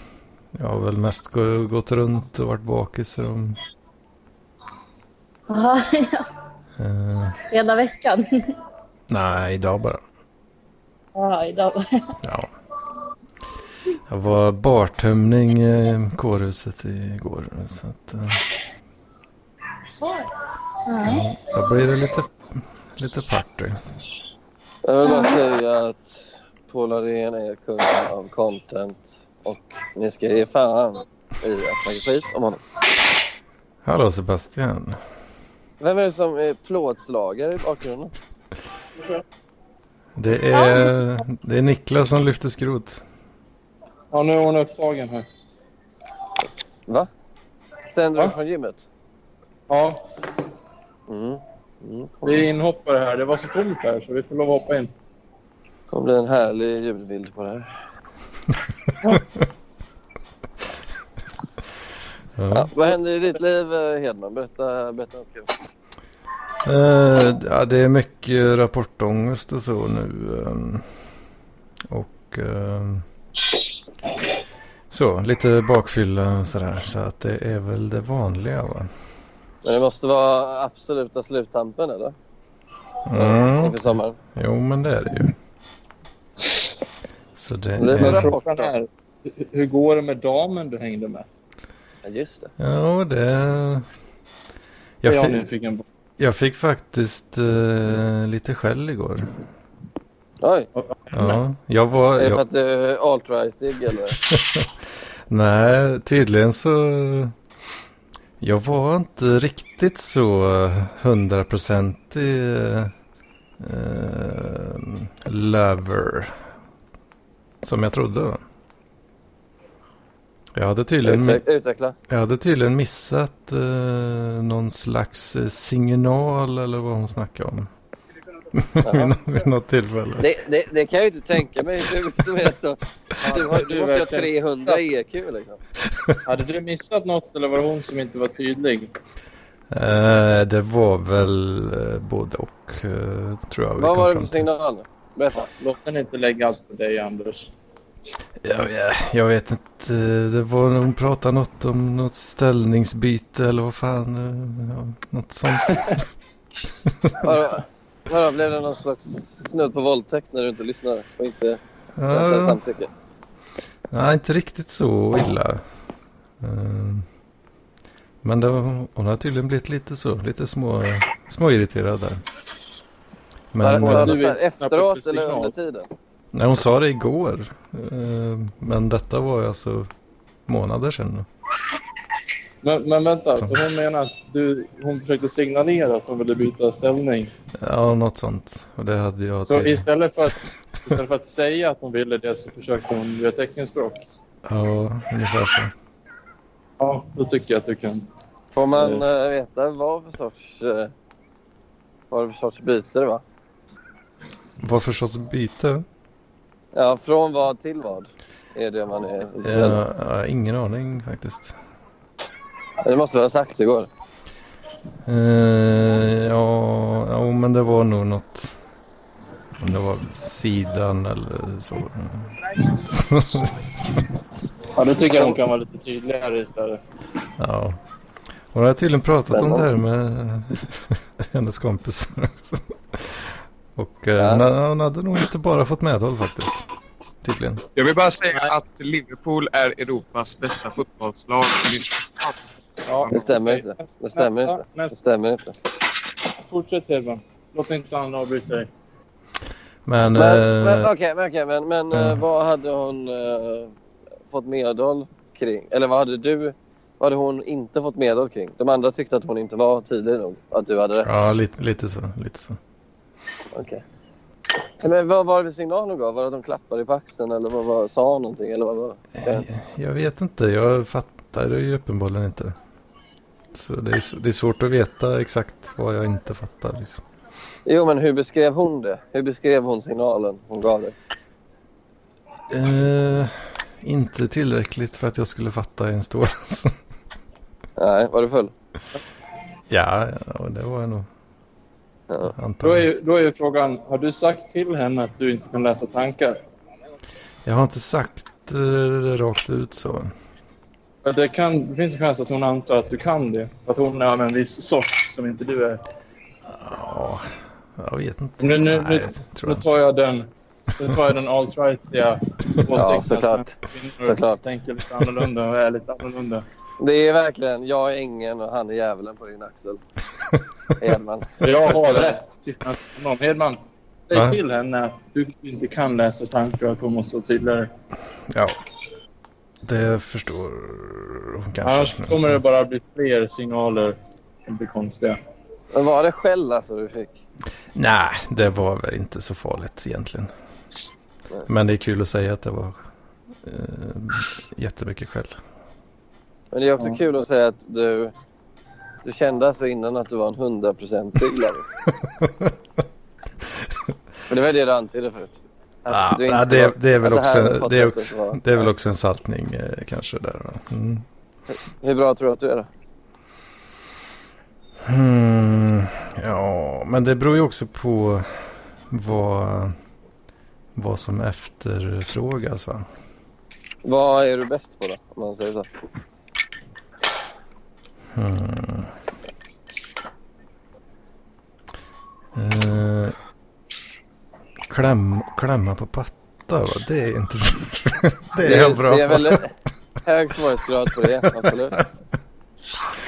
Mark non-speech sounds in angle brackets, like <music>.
jag har väl mest gå- gått runt och varit bakis. Så de, <laughs> Jaha, ja. eh, Hela veckan? nej, idag bara. Ja, idag. Ja. Jag var bartömning eh, i kårhuset igår. Så att, eh, Ja. då blir det lite, lite party. Jag vill bara säga att Paul Arena är kungen av content och ni ska ge fan i att snacka skit om honom. Hallå Sebastian. Vem är det som är plåtslagare i bakgrunden? Det är, det är Niklas som lyfter skrot. Ja, nu är hon upptagen här. Va? Sänder du Va? från gymmet? Ja, Mm. Mm. vi kommer- är inhoppare här. Det var så tomt här så vi får lov att hoppa in. kommer bli en härlig ljudbild på det här. <laughs> Ja. Ja, vad händer i ditt liv eh, Hedman? Berätta, berätta något kul. Eh, ja, det är mycket rapportångest och så nu. ehm, och ehm, så, lite bakfylla och sådär. Så att det är väl det vanliga va? Men det måste vara absoluta sluttampen eller? Mm. Inför sommaren. Jo, men det är det ju. Så det Mm. Det är är... bra. Klockan är. Hur- Hur går det med damen du hängde med? Ja, just det. Ja, det... Jag, Jag, jag fi- nyfiken på. jag fick faktiskt eh, lite skäll igår. Oj, Ja, jag var... är det för Jag, att du är alt-rightig eller? nej, tydligen så... Jag var inte riktigt så hundraprocentig eh, eh, lover som jag trodde. va. Jag hade tydligen, Utveck- Utveckla. jag hade tydligen missat eh, någon slags eh, signal eller vad hon snackade om. <laughs> vid, nå- vid något tillfälle. Det, det, det kan jag ju inte tänka mig. Du, som är <laughs> så, du, har, du måste ju ha 300 EQ liksom. Hade du missat något eller var det hon som inte var tydlig? Eh, det var väl eh, både och eh, tror jag. vi Vad kom var fram det för till. signal? nu? Berätta. Låt den inte lägga allt på dig, Anders. Jag, vet- jag vet inte. Det var hon pratade något om något ställningsbyte eller vad fan. eh, Ja, något sånt. Vadå, vadå, blev det någon slags snudd på våldtäkt när du inte lyssnade och inte väntade ja, samtycke? nej, inte riktigt så illa. Eh, men det var, hon har tydligen blivit lite så. Lite små, småirriterad där. Men, Men, var eh, det du så här vill lyssna på efteråt signal. eller under tiden? nej, hon sa det igår. Eh, men detta var ju alltså månader sedan. Men, men vänta, så hon menar att du, hon försökte signalera att hon ville byta ställning? Ja, något sånt. Och det hade jag Så till. istället för, att, istället för att säga att hon ville det så försökte hon göra teckenspråk? Ja, ungefär så. Ja, då tycker jag att du kan. Får man eh, veta vad för sorts, eh, vad för sorts byte det var? Vad för sorts byte? Ja, från vad till vad? Är det man är intresserad av. Ja, ja, ingen aning faktiskt. Det måste väl ha sagts igår? Eh, ja, ja, men det var nog något. Om det var sidan eller så. Ja, då tycker jag hon kan vara lite tydligare istället. ja. Hon har tydligen pratat om det här med <laughs> hennes kompisar också. Och eh, Ja. hon hade- hon hade nog inte bara fått medhåll faktiskt. Tydligen. Jag vill bara säga att Liverpool är Europas bästa fotbollslag. Ja, Det stämmer okej. inte. Det stämmer Nästa, inte. Det Nästa, stämmer inte. fortsätt Hedman. Låt inte andra avbryta dig. Men, Men, men eh, okej, men, okej, men, men eh, Mm. vad hade hon eh, fått medhåll kring? Eller vad hade du, vad hade hon inte fått medhåll kring? De andra tyckte att hon inte var tydlig nog, att du hade rätt. ja, lite, lite så. Lite så. Okej. Men vad var det för signal hon gav? Var det att hon klappade i på axeln eller vad var, sa hon någonting? Eller vad var det? Jag vet inte, jag fattar det ju uppenbarligen inte. Så det är, s- det är svårt att veta exakt vad jag inte fattar. Liksom. Jo, men hur beskrev hon det? Hur beskrev hon signalen hon gav dig? Eh, inte tillräckligt för att jag skulle fatta en stor. <laughs> Nej, var du full? ja, ja, det var jag nog. Ja. Då är, Antagligen. ju, då är ju frågan, har du sagt till henne att du inte kan läsa tankar? Jag har inte sagt eh, det rakt ut så. För Det, kan, det finns en chans att hon antar att du kan det. För Att hon är av en viss sort som inte du är. Ja, jag vet inte. Nu, nu, Nej, nu, jag tror nu inte. tar jag den, nu tar jag den alt-rightiga Ja, såklart. Kvinnor Såklart. tänker lite annorlunda och är lite annorlunda. Det är verkligen jag är ängeln och han är djävulen på din axel. Edman. Jag har rätt till att någon Hedman, säg Va? till henne att du inte kan läsa tankar och att hon måste vara tydligare. Ja. Det förstår hon kanske. Annars nu. kommer det bara bli fler signaler som blir konstiga. Eh, Men var det skäll alltså du fick? Nej, det var väl inte så farligt egentligen. Nej. Men det är kul att säga att det var eh, jättemycket skäll. Men det är också Ja. kul att säga att du, du kände alltså innan att du var en hundraprocentig <laughs> Larry. För det var det du antydde förut. Att Ah, du ah, inte det, var- det, är väl att det här också, fattat det, är att du också, var- det är väl också en saltning eh, kanske där. va? Mm. Hur bra tror du att du är då? Hmm, ja, men det beror ju också på vad, vad som efterfrågas va? Vad är du bäst på då? Om man säger så. Hmm. Eh, kläm, klämma på patta va? Det är inte... <laughs> det är jag bra det är på. väldigt hög svårighetsgrad <laughs> på det, absolut.